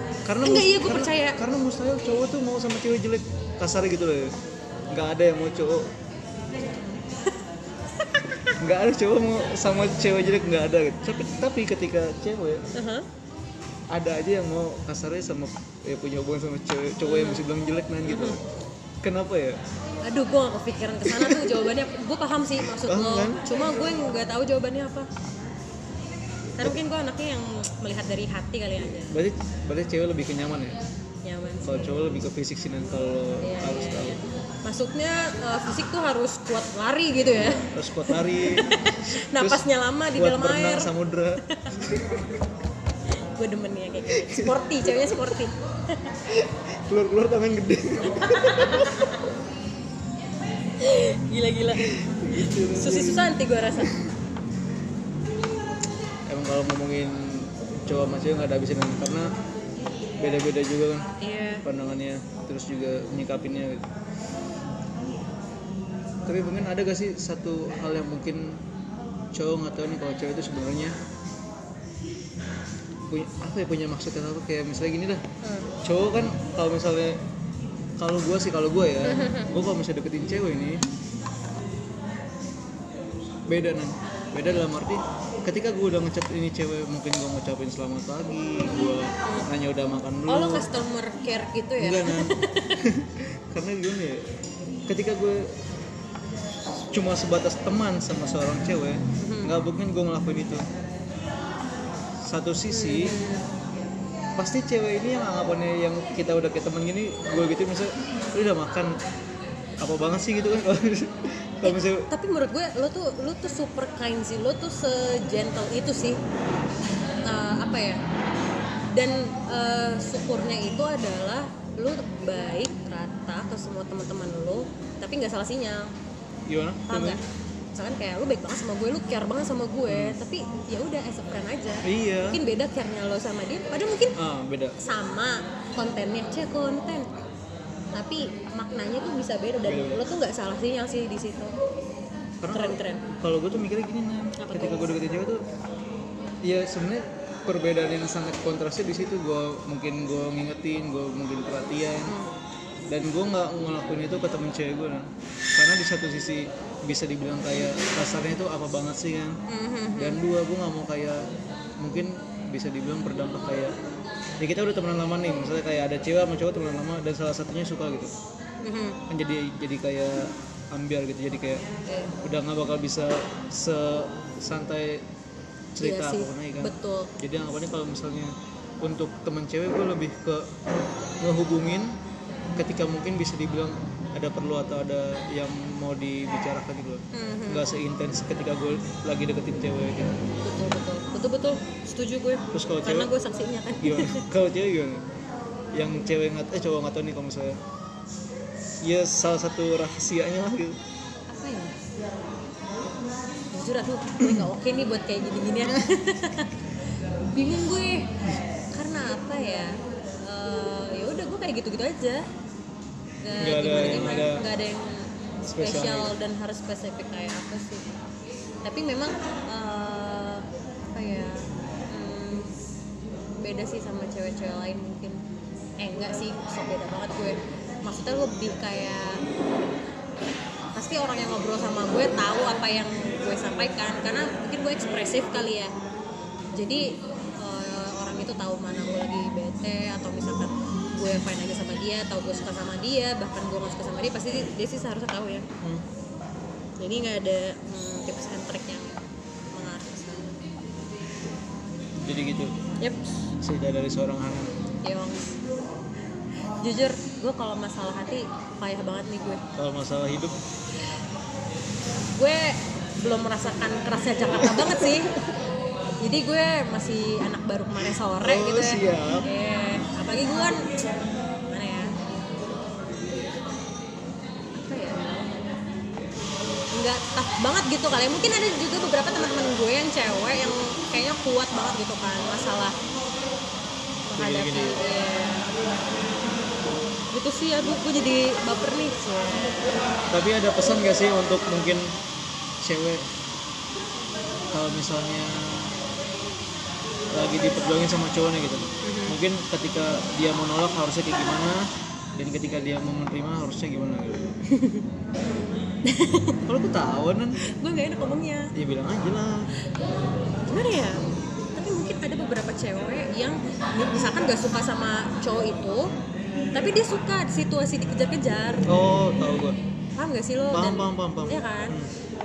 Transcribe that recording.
karena Enggak, iya, karena- percaya. karena mustahil cowok tuh mau sama cewek jelek kasar gitu loh nggak ada yang mau cowok nggak ada cowok mau sama cewek jelek nggak ada gitu tapi tapi ketika cewek Aha. ada aja yang mau kasarnya sama ya punya hubungan sama cewek cowok yang bisa bilang jelek nan gitu kenapa ya Aduh, gue gak kepikiran ke sana tuh jawabannya. Gue paham sih maksud Paham lo. kan? Cuma gue nggak tahu jawabannya apa. Karena mungkin gue anaknya yang melihat dari hati kali aja. berarti berarti cewek lebih kenyaman ya Nyaman kalau cowok lebih ke fisik sih nan kalau Iya, harus iya, tahu iya. Masuknya eh, fisik tuh harus kuat lari gitu ya. terus kuat lari Napasnya lama di dalam air. samudra Gue demen ya kayak gitu. Sporty, ceweknya sporty. keluar keluar tangan gede Gila-gila. Susi Susanti gue rasa. emang kalau ngomongin cowok sama cewek nggak ada habisnya kan karena beda-beda juga kan Iya. pandangannya terus juga menyikapinnya gitu. Tapi mungkin ada gak sih satu hal yang mungkin cowok nggak tahu nih kalau cewek itu sebenarnya punya apa ya punya maksud apa? Kayak misalnya gini dah. Hmm. cowok kan kalau misalnya kalau gue sih kalau gue ya gue kalau misalnya deketin cewek ini beda nan beda dalam arti ketika gue udah ngechat ini cewek mungkin gue ngucapin selamat pagi gue nanya udah makan belum Oh lo customer care gitu ya? enggak karena gimana ya ketika gue cuma sebatas teman sama seorang cewek nggak mungkin gue ngelakuin itu satu sisi pasti cewek ini yang anggapannya yang kita udah kayak temen gini gue gitu misalnya lu udah makan apa banget sih gitu kan kalau misalnya Tapi menurut gue lo tuh lo tuh super kind sih, lo tuh segentle itu sih. Eh, apa ya? Dan eh, syukurnya itu adalah lo baik rata ke semua teman-teman lo, tapi nggak salah sinyal. Gimana? Paham nggak? Misalkan kayak lo baik banget sama gue, lo care banget sama gue, tapi ya udah as a friend aja. iya. Mungkin beda care-nya lo sama dia, padahal mungkin ah beda. sama kontennya. Cek konten. Tapi maknanya tuh bisa beda dan Beda-beda. lo tuh nggak salah sinyal sih di situ. Karena keren keren. kalau gue tuh mikirnya gini nih ketika gue deketin cewek tuh ya sebenarnya perbedaan yang sangat kontrasnya di situ. Gue mungkin gue ngingetin gue mungkin perhatian dan gue nggak ngelakuin itu ke temen cewek gue kan karena di satu sisi bisa dibilang kayak kasarnya itu apa banget sih kan? Mhm. dan dua gue nggak mau kayak mungkin bisa dibilang berdampak kayak ya kita udah temenan lama nih misalnya kayak ada cewek sama cowok temenan lama dan salah satunya suka gitu. Mhm. kan jadi jadi kayak ambiar gitu jadi kayak udah nggak bakal bisa sesantai cerita iya lagi kan? betul. Jadi anggapannya kalau misalnya untuk temen cewek gue lebih ke ngehubungin ketika mungkin bisa dibilang ada perlu atau ada yang mau dibicarakan gitu. Loh Mhm. nggak seintens ketika gue lagi deketin cewek gitu. Betul betul. Betul betul setuju gue. Terus kalau karena cewek gue saksinya kan. Gimana kalau cewek gimana? Yang cewek nggak eh cowok nggak tahu nih kalau misalnya. Ya salah satu rahasianya lah gitu. Apa ya? Jujur aduh gue nggak oke nih buat kayak gini ginian bingung gue. Karena apa ya ya udah gue kayak gitu gitu aja. Nggak ada gimana ada nggak ada yang spesial gitu. dan harus spesifik kayak apa sih. Tapi memang eh, apa ya hmm, beda sih sama cewek-cewek lain mungkin. Eh enggak sih so beda banget gue. Maksudnya lebih kayak pasti orang yang ngobrol sama gue tahu apa yang gue sampaikan. Karena mungkin gue ekspresif kali ya. Jadi eh, orang itu tahu mana gue lagi bete atau misalkan gue fine aja sama dia atau gue suka sama dia bahkan gue gak suka sama dia pasti dia, dia sih seharusnya tahu ya. Hmm. jadi nggak ada hmm, tips and trick yang mengarah ke sana. Jadi gitu? Yep. Cerita dari seorang Hanan Yongs jujur gue kalau masalah hati payah banget nih gue. Kalau masalah hidup? Gue belum merasakan kerasnya Jakarta banget sih. Jadi gue masih anak baru kemarin sore Oh, gitu ya. siap. Iya. Apalagi gue kan mana ya? Apa ya? Nggak tough banget gitu kali. Ya. mungkin ada juga beberapa teman-teman gue yang cewek yang kayaknya kuat banget gitu kan masalah menghadapi iya. gitu sih aduh gue jadi baper nih. Tapi ada pesan gak sih untuk mungkin cewek? Kalau misalnya lagi diperjuangin sama cowoknya gitu mungkin ketika dia mau nolak harusnya kayak gimana? Dan ketika dia mau menerima harusnya gimana? Gitu kalau ketahuan kan gue nggak enak ngomongnya. Ya bilang aja lah. Gimana ya? Tapi mungkin ada beberapa cewek yang misalkan gak suka sama cowok itu tapi dia suka situasi dikejar-kejar. Oh tahu gua. Paham gak sih lo? Paham Dan- paham paham paham. Iya kan?